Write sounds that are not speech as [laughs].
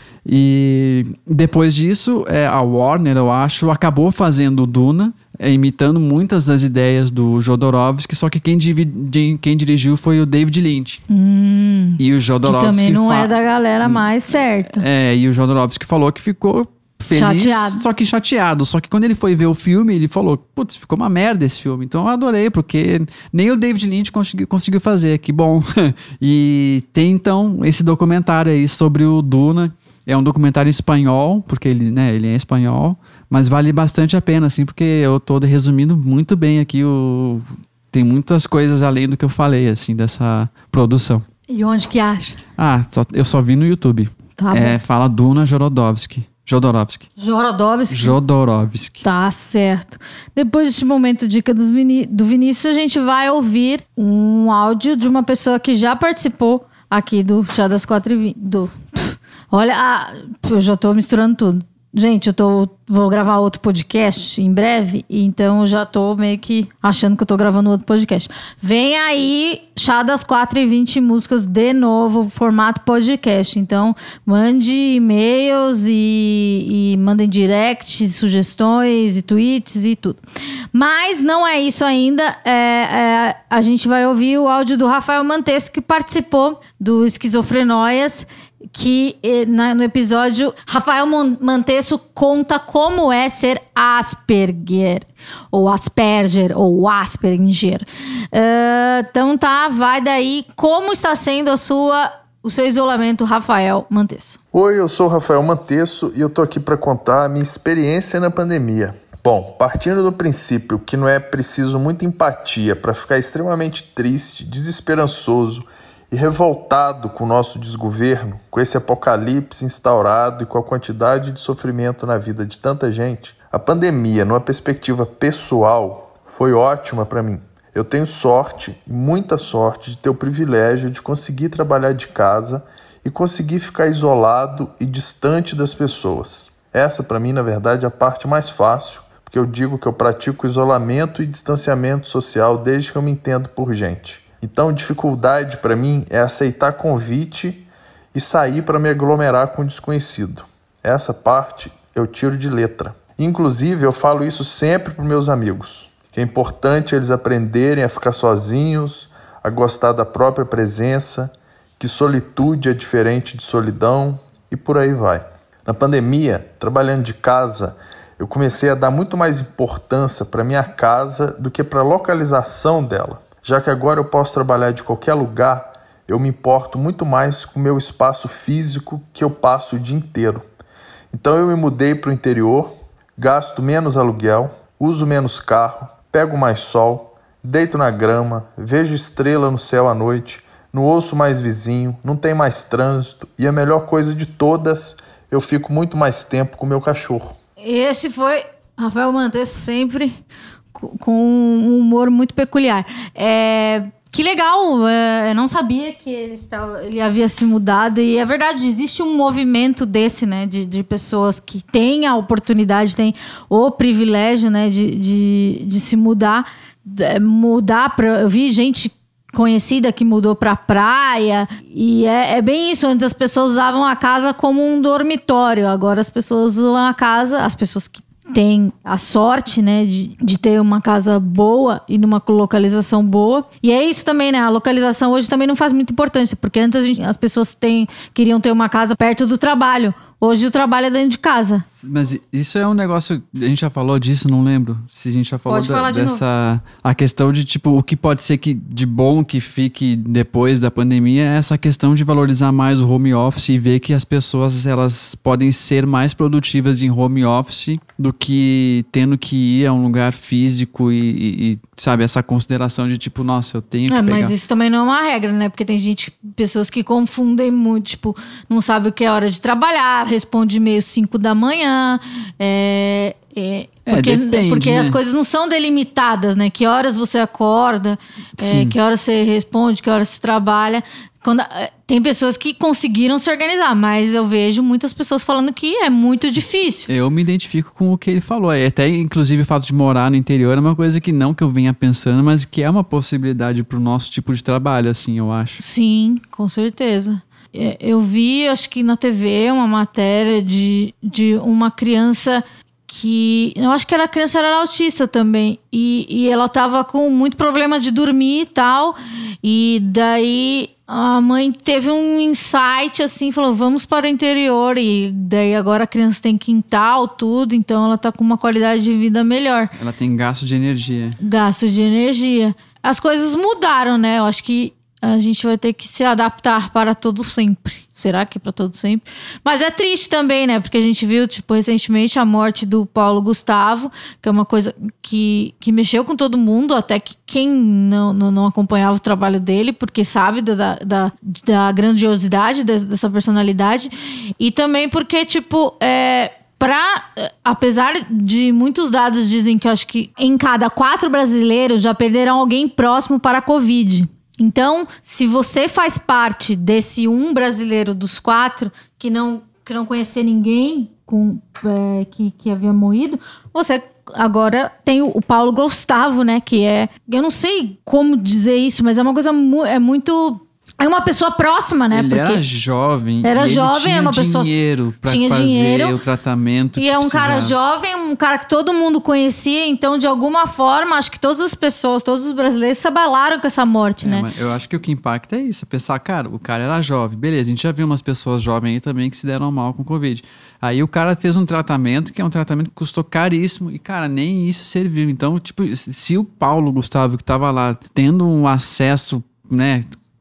E depois disso, é, a Warner, eu acho, acabou fazendo o Duna, é, imitando muitas das ideias do Jodorowsky, só que quem, quem dirigiu foi o David Lynch. Hum, e o Jodorowsky... Que também não é da galera mais certa. É, e o Jodorowsky falou que ficou feliz, chateado. só que chateado. Só que quando ele foi ver o filme, ele falou: Putz, ficou uma merda esse filme. Então eu adorei, porque nem o David Lynch conseguiu, conseguiu fazer. Que bom. [laughs] e tem então esse documentário aí sobre o Duna. É um documentário espanhol, porque ele, né, ele é espanhol, mas vale bastante a pena, assim, porque eu tô resumindo muito bem aqui o. Tem muitas coisas além do que eu falei, assim, dessa produção. E onde que acha? Ah, só, eu só vi no YouTube. Tá é, fala Duna Jorodowski. Jodorowsky. Jodorowsky. Jodorowsky. Tá certo. Depois desse momento dica Viní do Vinícius, a gente vai ouvir um áudio de uma pessoa que já participou aqui do Chá das Quatro e Vinte. Do... Olha, ah, eu já tô misturando tudo. Gente, eu tô, vou gravar outro podcast em breve, então já tô meio que achando que eu tô gravando outro podcast. Vem aí, chá das 4 e 20 músicas de novo, formato podcast. Então, mande e-mails e, e mandem directs, sugestões e tweets e tudo. Mas não é isso ainda. É, é, a gente vai ouvir o áudio do Rafael Mantesco, que participou do Esquizofrenóias que eh, no episódio Rafael Mantesso conta como é ser Asperger, ou Asperger, ou Asperger. Uh, então tá, vai daí. Como está sendo a sua, o seu isolamento, Rafael Mantesso? Oi, eu sou o Rafael Mantesso e eu tô aqui para contar a minha experiência na pandemia. Bom, partindo do princípio que não é preciso muita empatia para ficar extremamente triste, desesperançoso e revoltado com o nosso desgoverno, com esse apocalipse instaurado e com a quantidade de sofrimento na vida de tanta gente, a pandemia, numa perspectiva pessoal, foi ótima para mim. Eu tenho sorte, muita sorte, de ter o privilégio de conseguir trabalhar de casa e conseguir ficar isolado e distante das pessoas. Essa, para mim, na verdade, é a parte mais fácil, porque eu digo que eu pratico isolamento e distanciamento social desde que eu me entendo por gente. Então, dificuldade para mim é aceitar convite e sair para me aglomerar com o desconhecido. Essa parte eu tiro de letra. Inclusive, eu falo isso sempre para meus amigos, que é importante eles aprenderem a ficar sozinhos, a gostar da própria presença, que solitude é diferente de solidão e por aí vai. Na pandemia, trabalhando de casa, eu comecei a dar muito mais importância para minha casa do que para a localização dela. Já que agora eu posso trabalhar de qualquer lugar, eu me importo muito mais com o meu espaço físico que eu passo o dia inteiro. Então eu me mudei para o interior, gasto menos aluguel, uso menos carro, pego mais sol, deito na grama, vejo estrela no céu à noite, não ouço mais vizinho, não tem mais trânsito e a melhor coisa de todas, eu fico muito mais tempo com meu cachorro. Esse foi Rafael Mantes sempre com um humor muito peculiar. É, que legal, é, eu não sabia que ele, estava, ele havia se mudado. E é verdade, existe um movimento desse, né? De, de pessoas que têm a oportunidade, têm o privilégio, né? De, de, de se mudar. É, mudar para. Eu vi gente conhecida que mudou para praia e é, é, bem isso antes as pessoas usavam a casa como um dormitório agora as pessoas usam a casa as pessoas que tem a sorte, né, de, de ter uma casa boa e numa localização boa. E é isso também, né? A localização hoje também não faz muita importância, porque antes gente, as pessoas têm, queriam ter uma casa perto do trabalho. Hoje o trabalho é dentro de casa. Mas isso é um negócio. A gente já falou disso, não lembro. Se a gente já falou da- de dessa. A questão de, tipo, o que pode ser que de bom que fique depois da pandemia é essa questão de valorizar mais o home office e ver que as pessoas elas podem ser mais produtivas em home office do que tendo que ir a um lugar físico e, e- e, sabe, essa consideração de tipo, nossa, eu tenho que É, mas isso também não é uma regra, né? Porque tem gente, pessoas que confundem muito, tipo, não sabe o que é hora de trabalhar, responde e-mail 5 da manhã, é, é, É, porque, depende, porque né? as coisas não são delimitadas, né? Que horas você acorda, é, que horas você responde, que horas você trabalha. Quando, é, tem pessoas que conseguiram se organizar, mas eu vejo muitas pessoas falando que é muito difícil. Eu me identifico com o que ele falou. É Até, inclusive, o fato de morar no interior é uma coisa que não que eu venha pensando, mas que é uma possibilidade pro nosso tipo de trabalho, assim, eu acho. Sim, com certeza. É, Eu vi, acho que na TV, uma matéria de, de uma criança que. Eu acho que era criança era autista também. E, e ela tava com muito problema de dormir e tal. E daí a mãe teve um insight assim, falou: vamos para o interior. E daí agora a criança tem quintal, tudo, então ela tá com uma qualidade de vida melhor Ela tem gasto de energia. gasto de energia. As coisas mudaram, né? Eu acho que a gente vai ter que se adaptar para todo sempre. Será que é para todo sempre? Mas é triste também, né? Porque a gente viu, tipo, recentemente a morte do Paulo Gustavo, que é uma coisa que, que mexeu com todo mundo, até que quem não, não, não acompanhava o trabalho dele, porque sabe da, da, da grandiosidade de- dessa personalidade. E também porque, tipo, é, eh, apesar de muitos dados dizem que acho que em cada quatro brasileiros já perderam alguém próximo para a Covid. Então, se você faz parte desse um brasileiro dos quatro que não, que não conhecia ninguém com, eh, que, que havia morrido, você agora tem o, o Paulo Gustavo, né? Que é. Eu não sei como dizer isso, mas é uma coisa mu é muito. É uma pessoa próxima, né? ele Porque- era jovem. Era jovem, tinha era uma pessoa- dinheiro pra tinha fazer dinheiro. o tratamento. E é um cara precisava. jovem, um cara que todo mundo conhecia, então de alguma forma, acho que todas as pessoas, todos os brasileiros se abalaram com essa morte, É, né? eu acho que o que impacta é isso. É pensar, cara, o cara era jovem. Beleza, a gente já viu umas pessoas jovens aí também que se deram mal com Covid. Aí o cara fez um tratamento que é um tratamento que custou caríssimo e, cara, nem isso serviu. Então, tipo, se o Paulo Gustavo que tava lá tendo um acesso, né,